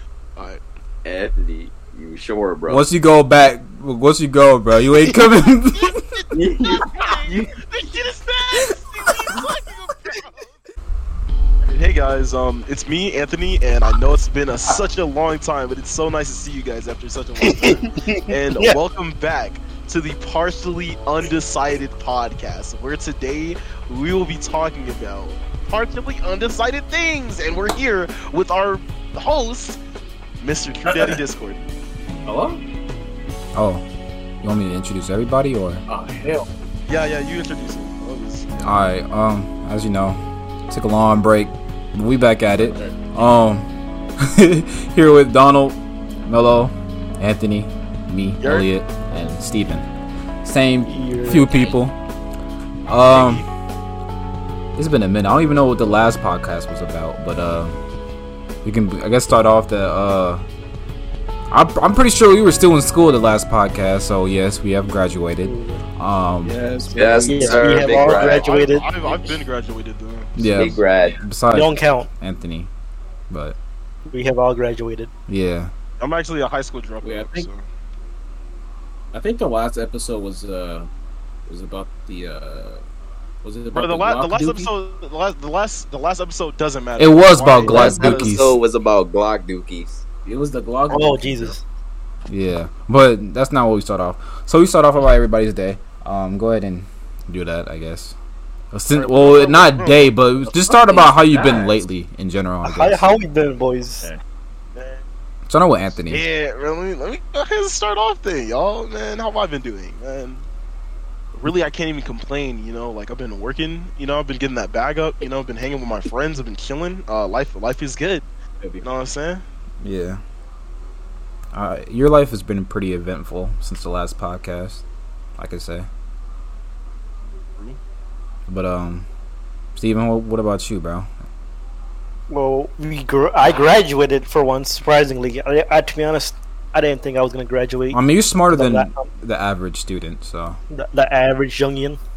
All right. Anthony, you sure, bro? Once you go back, once you go, bro, you ain't coming. you, you- This shit is nasty. What are you talking about? Hey guys, um, it's me, Anthony, and I know it's been a, such a long time, but it's so nice to see you guys after such a long time. and welcome back to the Partially Undecided podcast, where today we will be talking about partially undecided things, and we're here with our host, Mr. True Daddy Discord. Hello? oh, you want me to introduce everybody or? Uh. Oh, hell. Yeah, yeah, you introduce him. What was- Alright, um, as you know, took a long break. We back at it. Um here with Donald, Mello, Anthony, me, Yerp. Elliot, and Steven. Same few people. Um It's been a minute. I don't even know what the last podcast was about, but uh we can I guess start off the uh I'm, I'm pretty sure we were still in school the last podcast, so yes, we have graduated. Um, Yes, Yes, yes. sir. we have big all grad. graduated. I've, I've, I've been graduated though. yeah. Big grad. Besides Don't count. Anthony. But We have all graduated. yeah, I'm actually a high school dropout. Wait, I think- so. I think the last episode was uh was about the uh was it about Bro, the, la- the last Glock episode, the last, the last, the last episode doesn't matter. it was Why? about The Glock last episode Dookies. was about Glock Dookies. Dookie? It was the Glock. Oh Jesus! Yeah, but that's not what we start off. So we start off about everybody's day. Um, go ahead and do that, I guess. Uh, sin- Well, not day, but just start about how you've been lately in general. I How, guess. how we been, boys? So I know with Anthony. Yeah, really. Let me go ahead and start off then, y'all. Man, how have I been doing, man? Really, I can't even complain. You know, like I've been working. You know, I've been getting that bag up. You know, I've been hanging with my friends. I've been chilling. Uh, life, life is good. You know what I'm saying? Yeah. Uh, your life has been pretty eventful since the last podcast, I could say. But um, Steven, what, what about you, bro? Well, we gr- I graduated for once. Surprisingly, I, I, to be honest, I didn't think I was gonna graduate. I mean, you're smarter the, than um, the average student, so the, the average Jungian.